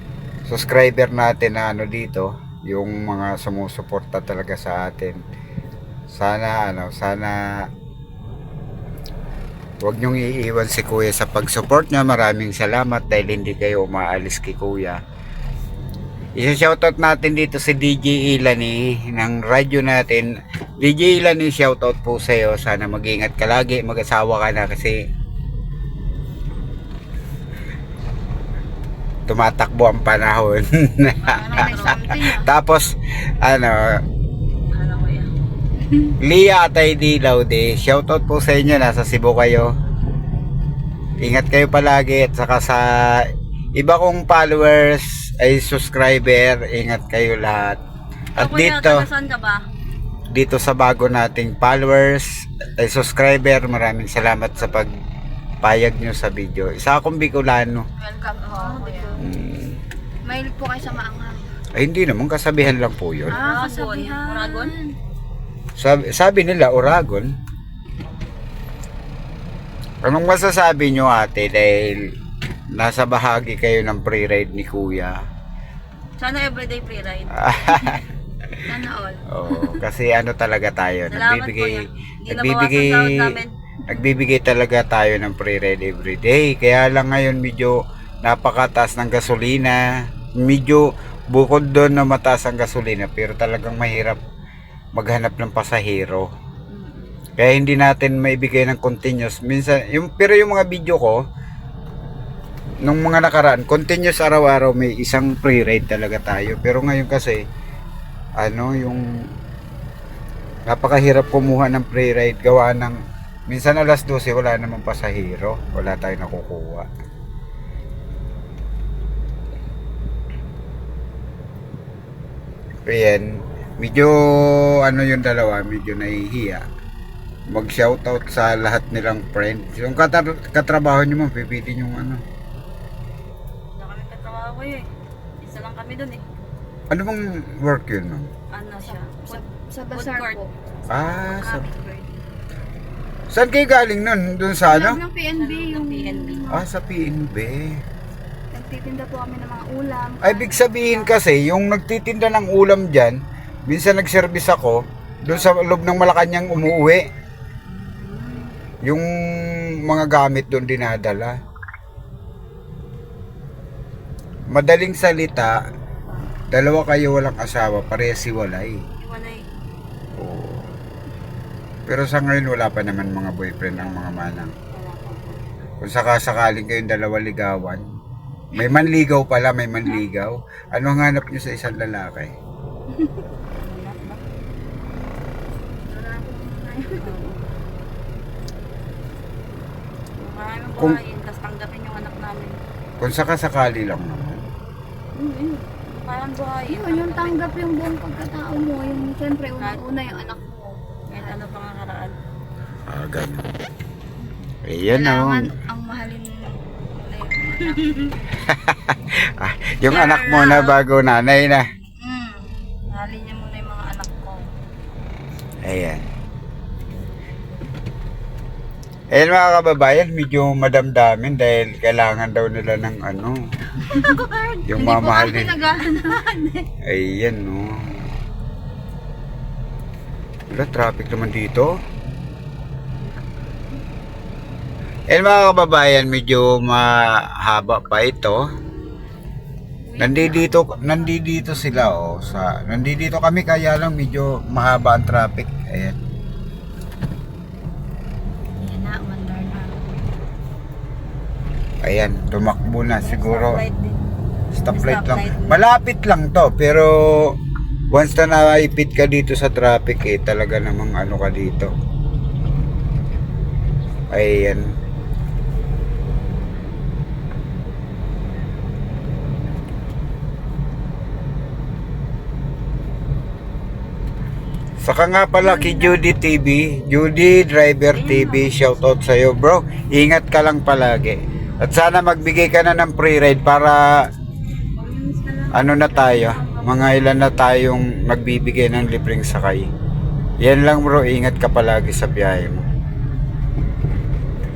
subscriber natin na ano dito, yung mga sumusuporta talaga sa atin. Sana ano, sana Huwag niyong iiwan si Kuya sa pag-support niya. Maraming salamat dahil hindi kayo umaalis kay Kuya. Isa-shoutout natin dito si DJ Ilani ng radyo natin. DJ Ilani, shoutout po sa iyo. Sana mag-ingat ka lagi. Mag-asawa ka na kasi tumatakbo ang panahon. Ah. Tapos, ano? Lia Atay Dilaw de, shoutout po sa inyo, nasa Cebu kayo. Ingat kayo palagi at saka sa iba kong followers ay subscriber, ingat kayo lahat. At dito, dito sa bago nating followers ay subscriber, maraming salamat sa pagpayag nyo sa video. Isa akong Bicolano. Welcome po. kuya. Hmm. Mahilig po kayo sa maanghang. Ay hindi naman, kasabihan lang po yun. Ah, Oragon. kasabihan. Oragon? Sabi, sabi nila, Oragon. Anong masasabi nyo ate dahil nasa bahagi kayo ng pre-ride ni Kuya? Sana everyday free ride. Sana all. Oo, kasi ano talaga tayo, Salamat nagbibigay, nagbibigay, namin. Nagbibigay talaga tayo ng pre-ride everyday. Kaya lang ngayon medyo napakataas ng gasolina. Medyo bukod doon na mataas ang gasolina, pero talagang mahirap maghanap ng pasahero. Kaya hindi natin maibigay ng continuous. Minsan, yung, pero yung mga video ko, nung mga nakaraan, continuous araw-araw may isang pre-ride talaga tayo. Pero ngayon kasi, ano, yung napakahirap kumuha ng pre-ride gawa ng minsan alas 12 wala namang pasahero wala tayong nakukuha Ayan, medyo ano yung dalawa, medyo nahihiya. Mag shoutout sa lahat nilang friends. Yung katar- katrabaho nyo mo, pipitin yung ano. Wala kami katawa ko eh. Isa lang kami dun eh. Ano bang work yun? ma'am? Ano siya? Sa, Food, sa Food bazaar court. po. Ah, sa, Hummingbird. Saan kayo galing nun? Doon sa ano? ng PNB yung PNB. Ah, sa PNB. nagtitinda po kami ng mga ulam. Ay, big sabihin kasi, yung nagtitinda ng ulam dyan, minsan nag-service ako, doon sa loob ng Malacanang umuwi. Yung mga gamit doon dinadala. Madaling salita, dalawa kayo walang asawa, parehas siwalay. Iwalay. Pero sa ngayon wala pa naman mga boyfriend ang mga manang. Kung sakasakaling kayong dalawa ligawan, may manligaw pala, may manligaw. Ano ang hanap nyo sa isang lalaki? Maraming Kung- buhayin, tapos tanggapin yung anak namin. Kung sakasakali lang naman. Yun, Parang buhayin. yun, yung tanggap yung buong pagkatao mo. Yung siyempre, una-una yung anak mo. Kahit ano pang nakaraan. Ganun. Ayan o. Kailangan ang mahalin yung. Ah, yung anak mo na bago nanay na. Mm. Mahalin niya muna yung mga anak ko. Ayan. Ayan mga kababayan, medyo madamdamin dahil kailangan daw nila ng ano, yung mamahal naghahanap. Ayan no. Wala, traffic naman dito. Ayan mga kababayan, medyo mahaba pa ito. Nandito, nandito sila oh, sa nandito kami kaya lang medyo mahaba ang traffic. Ayan. Ayan, tumakbo na siguro. Stoplight lang. Malapit lang to, pero once na naipit ka dito sa traffic eh, talaga namang ano ka dito. Ayan. Saka nga pala kay Judy TV, Judy Driver TV, shoutout sa'yo bro. Ingat ka lang palagi. At sana magbigay ka na ng free ride para ano na tayo, mga ilan na tayong nagbibigay ng libreng sakay. Yan lang bro, ingat ka palagi sa biyahe mo.